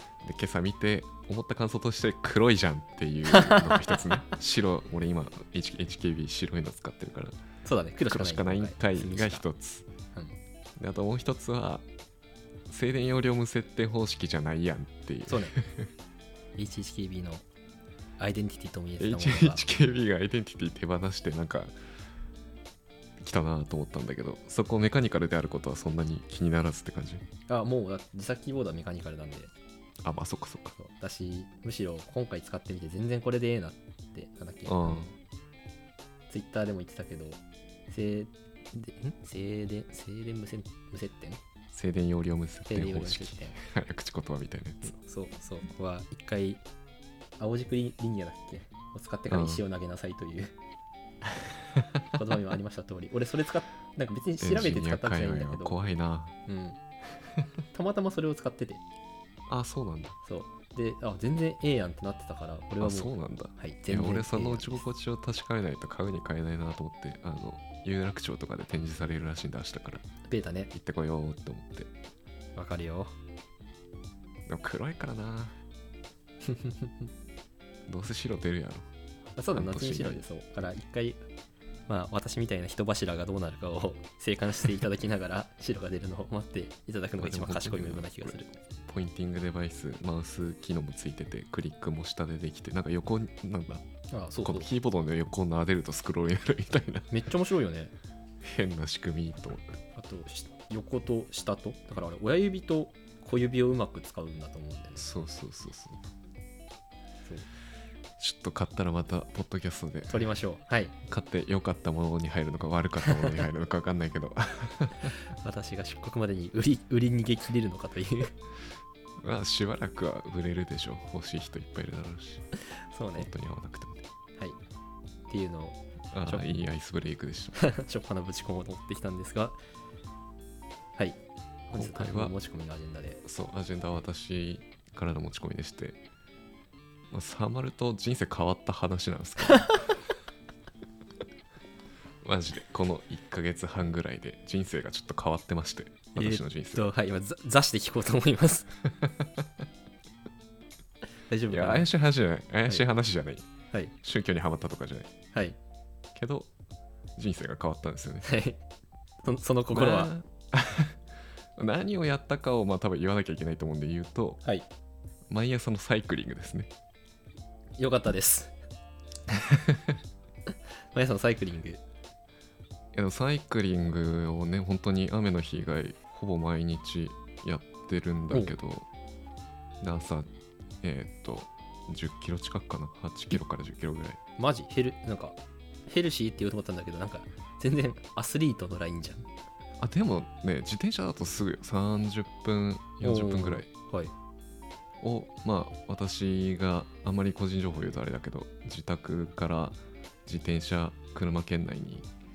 今朝見て思った感想として黒いじゃんっていうの が一つね白俺今 H HKB 白いの使ってるからそうだね、黒黒ししかかな。ないい体はいが一つうんであともう一つは静電容量無設定方式じゃないやんっていう そうね。HHKB のアイデンティティとも言えてたものが、 HHKB がアイデンティティ手放してなんか来たなと思ったんだけどそこメカニカルであることはそんなに気にならずって感じあもうだ自作キーボードはメカニカルなんで、あまあそっかそっかそうだし、むしろ今回使ってみて、全然これでええなって、なんだっけ、うん Twitter でも言ってたけど、静でん静電、静電無線無接点静電容量無設静電定より方無接式点。口言葉みたいなやつそうそう、ここは一回、青軸リニアだっけを使ってから石を投げなさいと いう、言葉にもありました通り、俺それ使っ、なんか別に調べて使ったんじゃないんだエンジニア界隈けはど、怖いなうん、 たまたまそれを使ってて、あそうなんだそう。で、あ、全然ええやんってなってたから、俺はもあそうう、なんだはい、い全然ええややん俺ですその打ち心地を確かめないと買うに買えないなと思ってあの有楽町とかで展示されるらしいんだ明日からベータね、行ってこようと思ってわかるよ。でも黒いから などうせ白出るやろあそうだ、半年夏にしろで、そう。から一回、まあ、私みたいな人柱がどうなるかを 静観していただきながら、白が出るのを待っていただくのが一番賢いムーブな気がする。ポインティングデバイスマウス機能もついててクリックも下でできてなんか横になんだあそうそこのう。キーボードの横を撫でるとスクロールやるみたいな めっちゃ面白いよね。変な仕組みと思ってあと、し横と下と、だからあれ、親指と小指をうまく使うんだと思うんだよね。そうそうそうそうそうちょっと買ったらまたポッドキャストで取りましょう。はい。買って良かったものに入るのか悪かったものに入るのか分かんないけど私が出国までに売り売り逃げ切れるのかという。まあしばらくは売れるでしょう欲しい人いっぱいいるだろうしそうね本。当に合わなくてもねはい。っていうのを、 あちょあいいアイスブレイク でしたしょっぱなぶち込もうと思ってきたんですが、はい。本日今回のは持ち込みのアジェンダで。そうアジェンダは私からの持ち込みでして、まあ、サマルと人生変わった話なんで すけどマジでこの1ヶ月半ぐらいで人生がちょっと変わってまして私の人生、えーっと、はい。今、ざざして聞こうと思います。 大丈夫いかやな怪しい話じゃない怪しい話じゃない、はい。宗教にはまったとかじゃないはい。けど人生が変わったんですよね。はいそその心は、な何をやったかをまあ多分言わなきゃいけないと思うんで言うとはい毎朝のサイクリングですね良かったです マヤさんサイクリングいやでもサイクリングをね本当に雨の日以外ほぼ毎日やってるんだけどで朝えーっと10キロ近くかな8キロから10キロぐらいマジヘルなんかヘルシーって言おうと思ったんだけどなんか全然アスリートのラインじゃんあでもね自転車だとすぐよ30分40分ぐらいはいをまあ私があまり個人情報言うとあれだけど自宅から自転車車圏内に